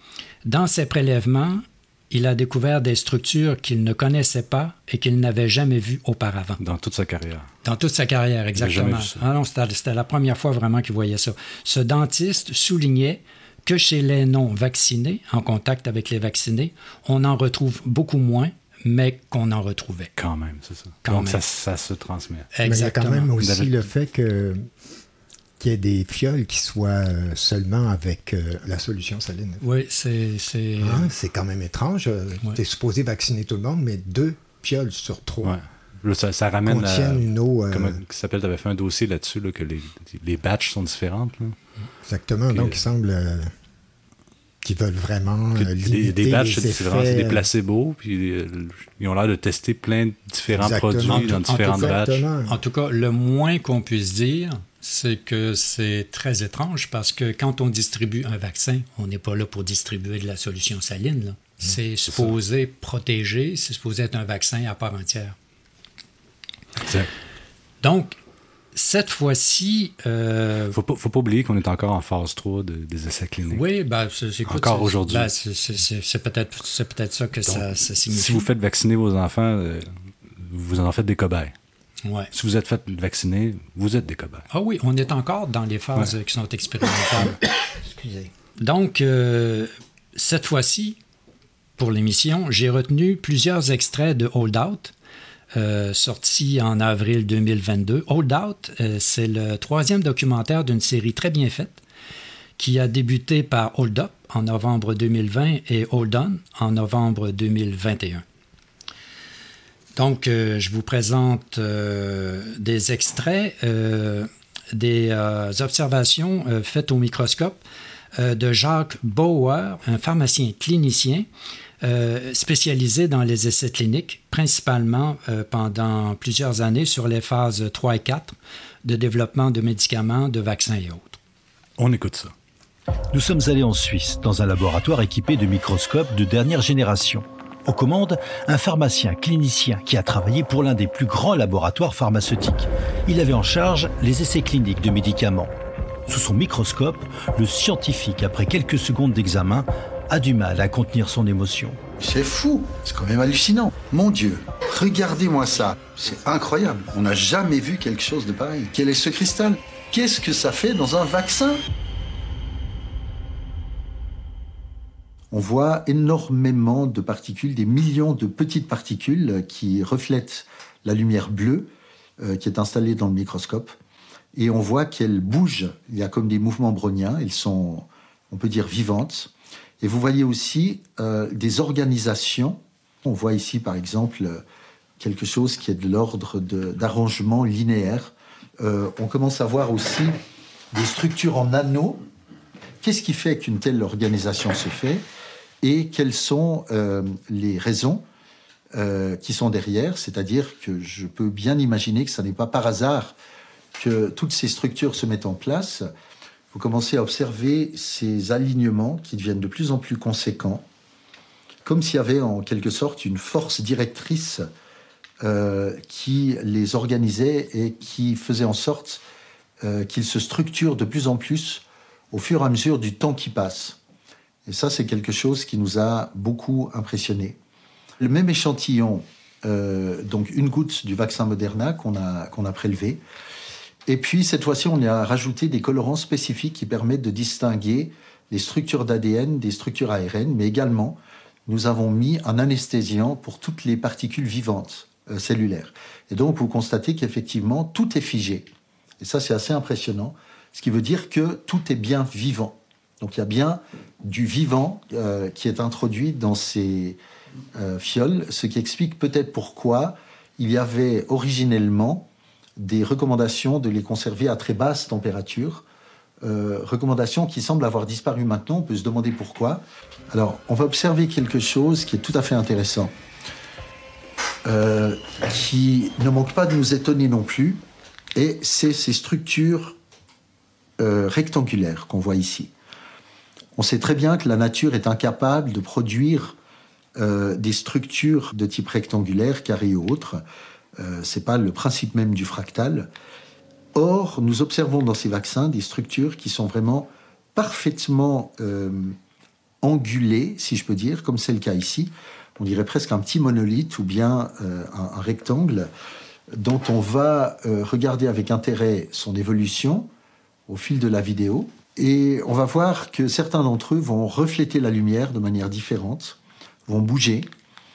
Dans ces prélèvements, il a découvert des structures qu'il ne connaissait pas et qu'il n'avait jamais vues auparavant. Dans toute sa carrière. Dans toute sa carrière, exactement. Ah non, c'était la première fois vraiment qu'il voyait ça. Ce dentiste soulignait que chez les non-vaccinés, en contact avec les vaccinés, on en retrouve beaucoup moins, mais qu'on en retrouvait. Quand même, c'est ça. Donc Ça, ça, se transmet. Exactement. Mais il y a quand même aussi le fait que qu'il y ait des fioles qui soient euh, seulement avec euh, la solution saline. Oui, c'est... C'est hein, quand même étrange. Euh, tu es supposé vacciner tout le monde, mais deux fioles sur trois. Ça, ça, ramène à, une eau. Comment s'appelle Tu avais fait un dossier là-dessus, que les, les, batches sont différentes. Exactement. Donc, il semble qu'ils veulent vraiment que limiter des batchs, c'est des placebos, puis ils ont l'air de tester plein de différents produits dans différentes batches. En tout cas, le moins qu'on puisse dire, c'est que c'est très étrange parce que quand on distribue un vaccin, on n'est pas là pour distribuer de la solution saline. Mmh, c'est supposé protéger, c'est supposé être un vaccin à part entière. Donc, cette fois-ci. Il euh, ne faut, pas oublier qu'on est encore en phase 3 des essais cliniques. Oui, ben, c'est Encore aujourd'hui. Ben, c'est peut-être peut ça que ça, signifie. Si vous faites vacciner vos enfants, euh, vous en faites des cobayes. Si vous êtes fait vacciner, vous êtes des cobayes. Ah oui, on est encore dans les phases qui sont expérimentales. Excusez. Donc, euh, cette fois-ci, pour l'émission, j'ai retenu plusieurs extraits de Hold Out, euh, sorti en avril 2022. Hold Out, euh, c'est le troisième documentaire d'une série très bien faite qui a débuté par Hold Up en novembre 2020 et Hold On en novembre 2021. Donc, euh, je vous présente euh, des extraits euh, des observations faites au microscope de Jacques Bauer, un pharmacien clinicien spécialisé dans les essais cliniques, principalement pendant plusieurs années sur les phases 3 et 4 de développement de médicaments, de vaccins et autres. On écoute ça. Nous sommes allés en Suisse, dans un laboratoire équipé de microscopes de dernière génération. Aux commandes, un pharmacien clinicien qui a travaillé pour l'un des plus grands laboratoires pharmaceutiques. Il avait en charge les essais cliniques de médicaments. Sous son microscope, le scientifique, après quelques secondes d'examen, a du mal à contenir son émotion. C'est fou, c'est quand même hallucinant. Mon Dieu, regardez-moi ça, c'est incroyable. On n'a jamais vu quelque chose de pareil. Quel est ce cristal? Qu'est-ce que ça fait dans un vaccin? On voit énormément de particules, des millions de petites particules qui reflètent la lumière bleue euh, qui est installée dans le microscope. Et on voit qu'elles bougent. Il y a comme des mouvements browniens. Elles sont, on peut dire, vivantes. Et vous voyez aussi euh, des organisations. On voit ici, par exemple, quelque chose qui est de l'ordre d'arrangement linéaire. Euh, on commence à voir aussi des structures en anneaux. Qu'est-ce qui fait qu'une telle organisation se fait? Et quelles sont euh, les raisons euh, qui sont derrière. C'est-à-dire que je peux bien imaginer que ce n'est pas par hasard que toutes ces structures se mettent en place. Vous commencez à observer ces alignements qui deviennent de plus en plus conséquents, comme s'il y avait en quelque sorte une force directrice euh, qui les organisait et qui faisait en sorte qu'ils se structurent de plus en plus au fur et à mesure du temps qui passe. Et ça, c'est quelque chose qui nous a beaucoup impressionné. Le même échantillon, euh, donc une goutte du vaccin Moderna qu'on a, qu'on a prélevé. Et puis, cette fois-ci, on y a rajouté des colorants spécifiques qui permettent de distinguer les structures d'ADN des structures ARN, mais également, nous avons mis un anesthésiant pour toutes les particules vivantes euh, cellulaires. Et donc, vous constatez qu'effectivement, tout est figé. Et ça, c'est assez impressionnant, ce qui veut dire que tout est bien vivant. Donc il y a bien du vivant euh, qui est introduit dans ces euh, fioles, ce qui explique peut-être pourquoi il y avait originellement des recommandations de les conserver à très basse température, euh, recommandations qui semblent avoir disparu maintenant. On peut se demander pourquoi. Alors, on va observer quelque chose qui est tout à fait intéressant, qui ne manque pas de nous étonner non plus. Et c'est ces structures rectangulaires qu'on voit ici. On sait très bien que la nature est incapable de produire euh, des structures de type rectangulaire, carré ou autre. Euh, c'est pas le principe même du fractal. Or, nous observons dans ces vaccins des structures qui sont vraiment parfaitement euh, angulées, si je peux dire, comme c'est le cas ici. On dirait presque un petit monolithe ou bien euh, un, rectangle dont on va regarder avec intérêt son évolution au fil de la vidéo. Et on va voir que certains d'entre eux vont refléter la lumière de manière différente, vont bouger.